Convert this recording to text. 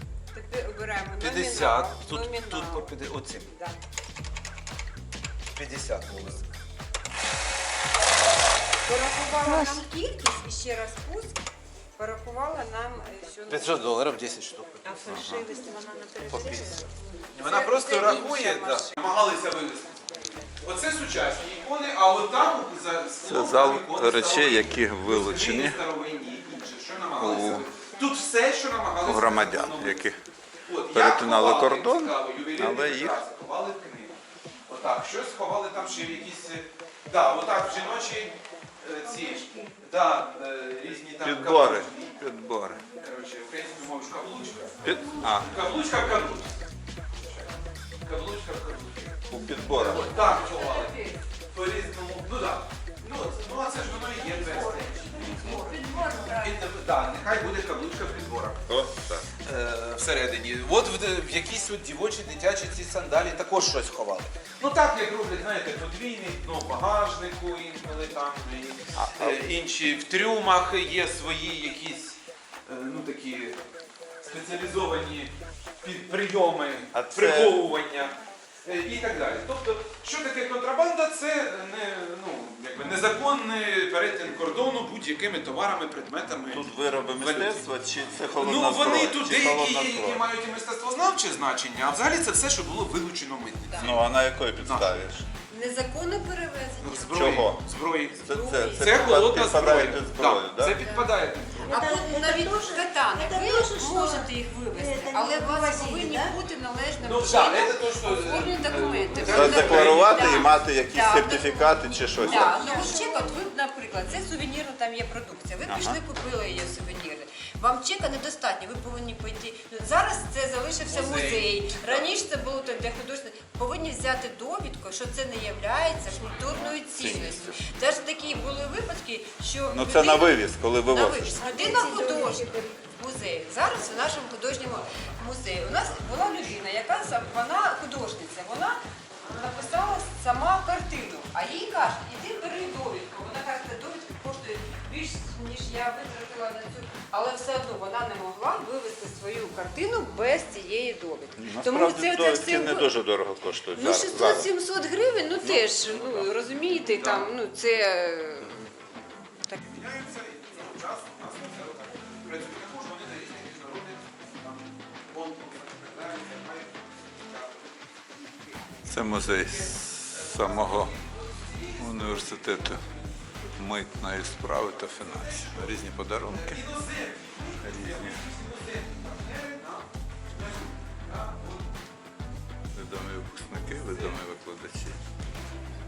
тепер обираємо 50. номінал, Тут, номінал. тут по 50, оцим. Да. 50 доларів. Порахувала нам кількість і ще раз пуск, порахувала нам, е, що 500 доларів 10 штук. А фальшивість вона не По перевірила? 50. Вона Це- просто це рахує, інша да. машина. намагалися вивезти. Оце сучасні ікони, а от там за Це зал речей, які вилучені старовинні, інше, що намагалися. вивезти. Тут все, що намагалися громадян, які От, перетинали як кордон, але їх- ховали в книгу. Отак, щось ховали там ще в якісь. е, Да, отак, в жіночі е, ці да, е, різні там підбори. Підбори. Коротше, українською мовою каблучка. Під... А, Каблучка в. Каблучка в каблучці. у підборах. От так ховали. По-різному. Ну так. Ну, ну а це ж воно і є вести. Так, нехай буде каблучка в підборах. О, так. Е, всередині. От в, в якісь от дівочі дитячі ці сандалі також щось ховали. Ну так, як роблять, знаєте, подвійний дно в багажнику, інколи там і, е, інші в трюмах є свої якісь е, ну такі спеціалізовані під прийоми А це- приховування. е, І так далі. Тобто, що таке контрабанда? Це не, ну, якби незаконний перетин кордону будь-якими товарами, предметами. Тут вироби мистецтва чи це холодна Ну вони зброя? тут деякі є, які мають і мистецтвознавче значення, а взагалі це все, що було вилучено митницею. Ну, а на якої підставі? Незаконно перевезення. Ну, Зброї. Чого? Зброї. Це, це, це, Це підпад- холодна підпадає зброя. під зброю, Так, да? Це підпадає під А тут навіть катани, ви можете їх вивезти, але у вас повинні да? бути належним Ну, чином то, е, оформлені документи. Треба Задекларувати наприклад, і мати якісь сертифікати чи щось. Так, ну от чек, от ви, наприклад, це сувенірна там є продукція. Ви пішли, купили її сувеніри. Вам чека недостатньо, ви повинні пойти. Ну, зараз це залишився Музей. музей. Раніше це було так для художників. Повинні взяти довідку, що це не є культурною цінністю. Навіть такі були випадки, що Ну це на вивіз, коли на вивозиш. вивіз. Людина художник в музеї. Зараз в нашому художньому музеї. У нас була людина, яка вона художниця. Вона написала сама картину, а їй кажуть, іди бери довідку. Вона каже, «Та довідка коштує більш ніж я витратила на цю. Але все одно вона не могла вивезти свою картину без цієї довідки. Насправді довідки не дуже дорого коштують Ну, зараз. зараз. 600-700 гривень, ну теж, ну розумієте, там, ну це так. Часу у нас. Працює також, вони на різних міжнародних конкурсах далі. Це музей самого університету митної справи та фінансів. Різні подарунки. Іноземні.